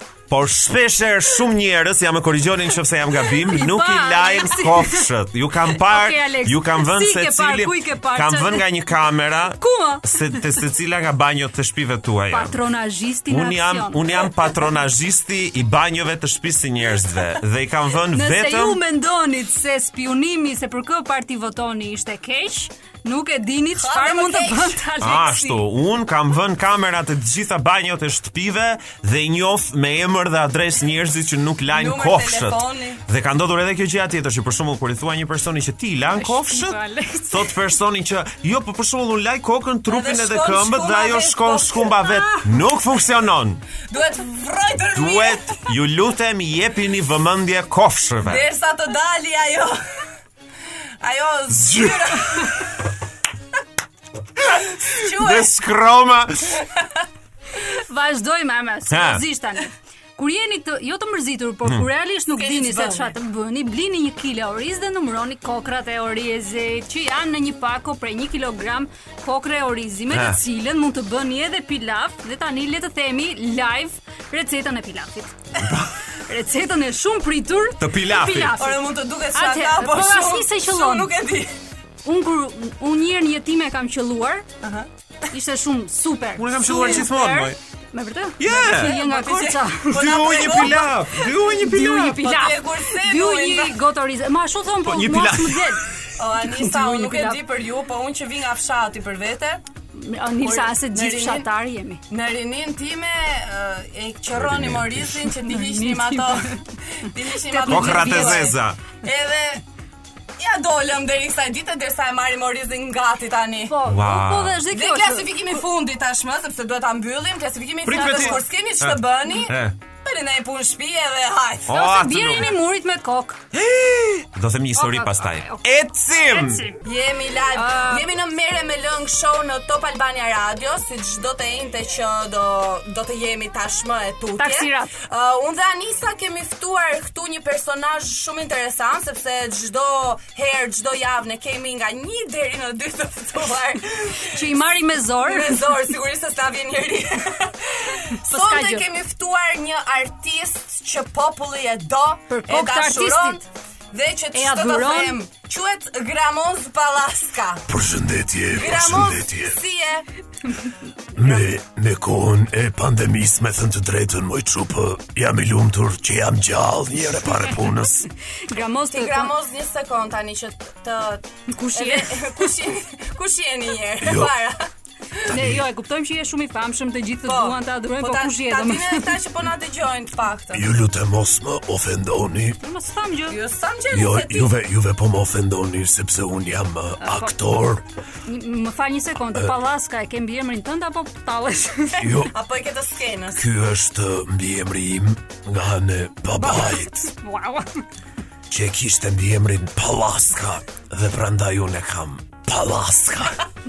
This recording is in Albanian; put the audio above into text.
Por shpesh herë shumë njerëz, ja më korrigjonin nëse jam gabim, nuk i parë, lajnë Aleksi. kofshët. Ju kam parë, Okej, Alex. ju kam vënë Si ke se parë, ku i ke cili parë, kam çfarë- vënë nga një kamera Ku mo? se te secila nga banjot të shtëpive tuaja. Patronazhisti në Un jam aksion. un jam patronazhisti i banjove të shtëpisë së njerëzve dhe i kam vënë Nëse ju vetëm mendonit se spionimi se për kë parti votoni ishte keq, nuk e dinit Ha, çfarë dhe më mund të keq. bënte Aleksi. Ashtu, un kam vënë kamera të gjitha banjot e shtëpive dhe i njoh me emër dhe adresë njerëzit që nuk lajnë Numër kofshët. telefoni. Dhe ka ndodhur edhe kjo gjë tjetër që për shembull kur i thua një personi që ti i lan kofshët, Alex. thot personi që jo, po për shembull un laj kokën, trupin Edhe edhe shkon këmbët dhe shkumba ajo vet shkon kofshët. Ah! shkumba vet. Nuk funksionon. Duhet vrojtër mirë. Duhet ju lutem jepini vëmendje kofshëve. Derisa të dali ajo. Ajo zyra. Dhe Quhet skroma Vazhdojmë ama, seriozisht tani. Kur jeni të jo të mërzitur, por Hmm. kur realisht nuk Keni dini se zbëni. çfarë të bëni, blini një kilo oriz dhe numëroni kokrat e orizit, që janë në një pako prej 1 kg kokre orizi, me të Ha. cilën mund të bëni edhe pilaf dhe tani le të themi live recetën e pilafit. recetën e shumë pritur Të pilafit. Ore mund të duket Atëherë, shaka, po po shumë. asnjë se qëllon. shumë Nuk e di. Unë kur unë një herë në jetim e kam qelluar. Aha. Ishte shumë super. Unë e kam qelluar super. gjithmonë, moj. Me vërtet? Je! Je nga Korça. Po Dy na ujë një prego. pilaf Dy ujë një Dyu një pilaf pilaf. Po ti e kurse Dyu duhen, një gotoriz. Ma ashtu thon po, Po, një mos pilaf. më del. O Anisa, Dy unë një nuk e pilaf. di për ju, po unë që vi nga fshati për vete, O, Nilsa, Por, se në gjithë rinim- fshatar jemi. në rinin time e e qërroni Morisin që ti hiqnim time. ato. Ti hiqnim ato. Kokrat e pipile. zeza Edhe ja dolëm deri kësaj dite derisa e marrim Morisin gati tani. Po, Wow. po, po dhe është Dhe dhe kjo. që- klasifikimi i fundit tashmë, sepse duhet ta mbyllim, klasifikimi i Prit fundit me ti. është kur s'keni Eh. ç'të bëni. Eh. Bëni ndaj punë shtëpi edhe hajt. O, Ose atë bjerë nuk- një murit me kokë. Do them një histori Ok, ok, pastaj ok. Ecim Jemi live. Ah. Jemi në Merre me Lëng show në Top Albania Radio, si çdo të njëjtë që do do të jemi tashmë e tutje. Taksirat. Uh, unë dhe Anisa kemi ftuar këtu një personazh shumë interesant sepse çdo herë, çdo javë ne kemi nga 1 deri në 2 të ftuar. Që i marri me zorë. Në zor, sigurisht se s'na vjen njëri. Sot Po s'ka ne gjë. kemi ftuar një artist që populli e do, Për e kokë të dashuron artistit. dhe që E ç'të të adhuron. them, quhet Gramoz Pallaska. Përshëndetje, Gramoz, përshëndetje. si e? Me, me kohën e pandemisë, me thënë të drejtën, moj qupë, jam i lumtur që jam gjallë njëre pare punës. Gramoz të po, Ti Gramoz një sekond tani që të kush je? Edhe- kush jeni? Kush jeni një herë Jo. para? Ne jo, e kuptojmë që je shumë i famshëm, të gjithë të duan ta adhurojnë, po, ta- kush je ta domo? dinë ata që po na dëgjojnë të paktën. Ju lutem mos më ofendoni. Mos tham gjë. Jo, sa më gjerë Jo, se ti. juve, juve po më ofendoni sepse un jam uh, aktor. Një- Më fal një sekondë, Pallaska e ke mbi emrin tënd apo Tallesh? Jo, Apo e ke të skenës. ky është uh, mbiemri im nga anë e babait, wow. që e kishte mbiemrin Pallaska dhe prandaj unë e kam Pallaska.